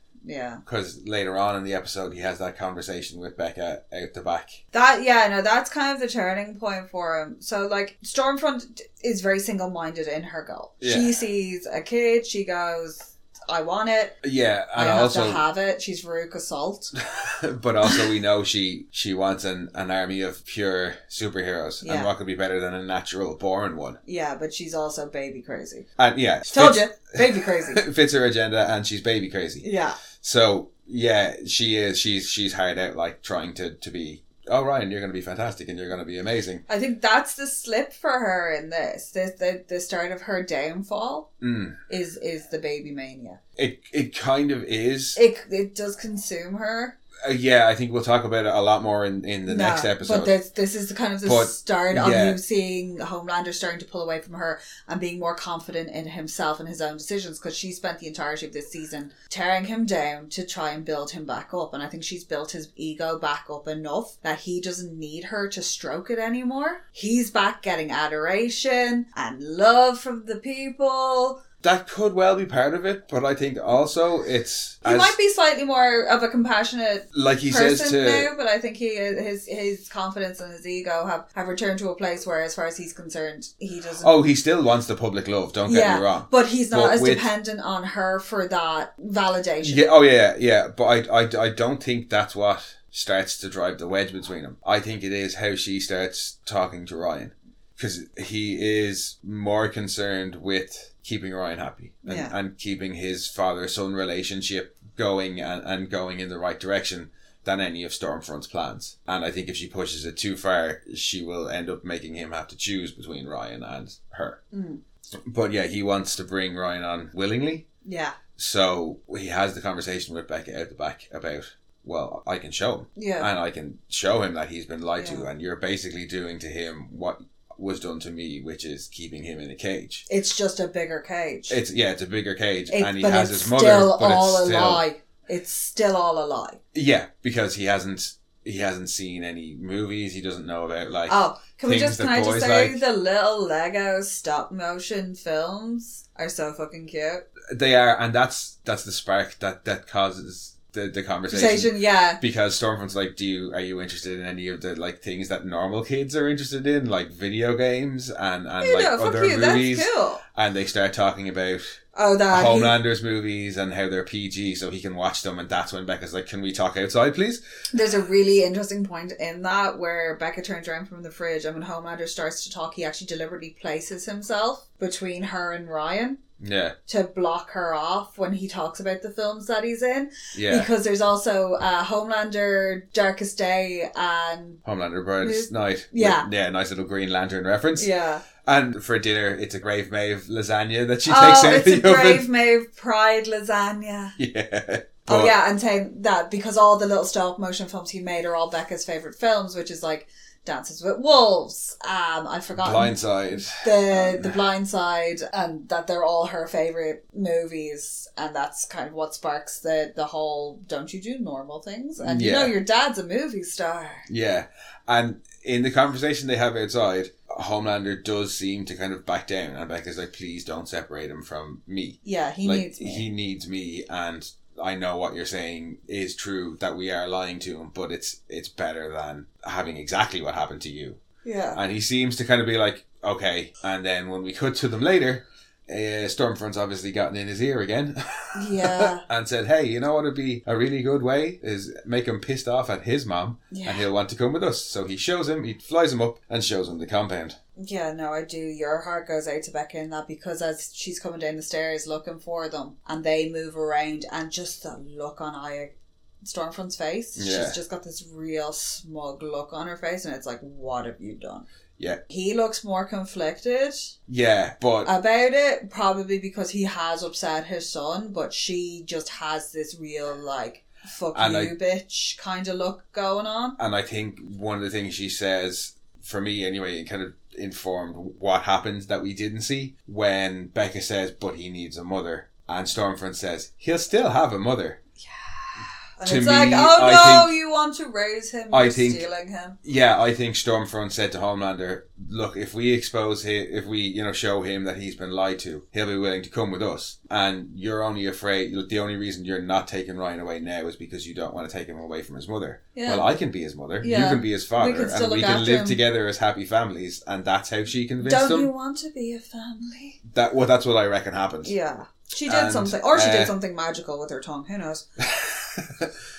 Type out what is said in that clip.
yeah. because later on in the episode he has that conversation with Becca out the back. That yeah, no, that's kind of the turning point for him. So like Stormfront is very single minded in her goal. Yeah. She sees a kid, she goes, I want it, Yeah, and I have to also, have it. She's Veruca Salt. but also we know she she wants an, an army of pure superheroes, Yeah. and what could be better than a natural born one? yeah, but she's also baby crazy. And yeah, Told fits- you, baby crazy. fits her agenda, and she's baby crazy. yeah. So yeah, she is. She's she's hired out like trying to to be. Oh, Ryan, you're going to be fantastic, and you're going to be amazing. I think that's the slip for her in this. The, the, the start of her downfall Mm. is is the baby mania. It it kind of is. It, it does consume her. Uh, yeah, I think we'll talk about it a lot more in in the No, next episode. But this, this is the kind of the But, start of yeah. you seeing Homelander starting to pull away from her and being more confident in himself and his own decisions because she spent the entirety of this season tearing him down to try and build him back up. And I think she's built his ego back up enough that he doesn't need her to stroke it anymore. He's back getting adoration and love from the people. that could well be part of it, but I think also it's He as- might be slightly more of a compassionate like he person says to now, but I think he his his confidence and his ego have, have returned to a place where, as far as he's concerned, he doesn't. Oh, he still wants the public love. Don't get me wrong. but he's not But as with- dependent on her for that validation. Yeah, oh yeah, yeah. But I, I, I don't think that's what starts to drive the wedge between them. I think it is how she starts talking to Ryan because he is more concerned with keeping Ryan happy and, Yeah. and keeping his father son relationship going and, and going in the right direction than any of Stormfront's plans. And I think if she pushes it too far, she will end up making him have to choose between Ryan and her. Mm. But yeah, he wants to bring Ryan on willingly. yeah, So he has the conversation with Becca out the back about, well, I can show him. yeah. And I can show him that he's been lied to, Yeah. and you're basically doing to him what was done to me, which is keeping him in a cage. it's just a bigger cage. It's yeah, it's a bigger cage, It- and he but has it's his mother, still but all it's a still lie. It's still all a lie. yeah, because he hasn't he hasn't seen any movies, he doesn't know about like Oh, can we things just that can I just boys say like. the little Lego stop motion films are so fucking cute. they are, and that's that's the spark that that causes the the conversation. Sensation, yeah. because Stormfront's like, do you are you interested in any of the like things that normal kids are interested in, like video games and and You like know, fuck other you, movies? that's cool. And they start talking about Oh, that he- Homelander's movies and how they're PG, so he can watch them. And that's when Becca's like, "Can we talk outside, please?" There's a really interesting point in that where Becca turns around from the fridge, and when Homelander starts to talk, he actually deliberately places himself between her and Ryan Yeah, to block her off when he talks about the films that he's in. yeah. Because there's also uh, Homelander, Darkest Day, and Homelander, Brightest Night. Yeah. yeah. Nice little Green Lantern reference. yeah, And for dinner, it's a Grave Mave lasagna that she takes oh, out it's of the a Brave oven. Mave Pride lasagna. Yeah. Oh But- yeah, and saying that because all the little stop motion films he made are all Becca's favorite films, which is like Dances with Wolves. Um, I've forgotten Blindside. the Um, the blind side and that they're all her favorite movies and that's kind of what sparks the the whole don't you do normal things and you know Yeah. your dad's a movie star Yeah. And in the conversation they have outside, Homelander does seem to kind of back down and Becca's like, please don't separate him from me. yeah he like needs me he needs me and I know what you're saying is true that we are lying to him, but it's it's better than having exactly what happened to you. yeah And he seems to kind of be like, okay. And then when we cut to them later, uh, Stormfront's obviously gotten in his ear again yeah and said, hey, you know what would be a really good way is make him pissed off at his mom and yeah he'll want to come with us. So he shows him, he flies him up, and shows him the compound. yeah no i do your heart goes out to becca in that because as she's coming down the stairs looking for them and they move around and just the look on Aya Stormfront's face. Yeah. She's just got this real smug look on her face, and it's like, "What have you done?" Yeah. He looks more conflicted Yeah, but about it, probably because he has upset his son, but she just has this real like fuck And you bitch kind of look going on. and I think one of the things she says for me anyway, it kind of informed what happened that we didn't see when Becca says, "But he needs a mother," and Stormfront says, "He'll still have a mother." And To it's like, me, oh I no, you want to raise him, I you're think- stealing him. Yeah, I think Stormfront said to Homelander, "Look, if we expose him, if we you know show him that he's been lied to, he'll be willing to come with us. And you're only afraid. The only reason you're not taking Ryan away now is because you don't want to take him away from his mother. Yeah. Well, I can be his mother. You Yeah. can be his father, We can still and we look can after live him. together as happy families. And that's how she convinced Don't him. you want to be a family? That well, that's what I reckon happened. Yeah. She did And, something, or she uh, did something magical with her tongue. Who knows?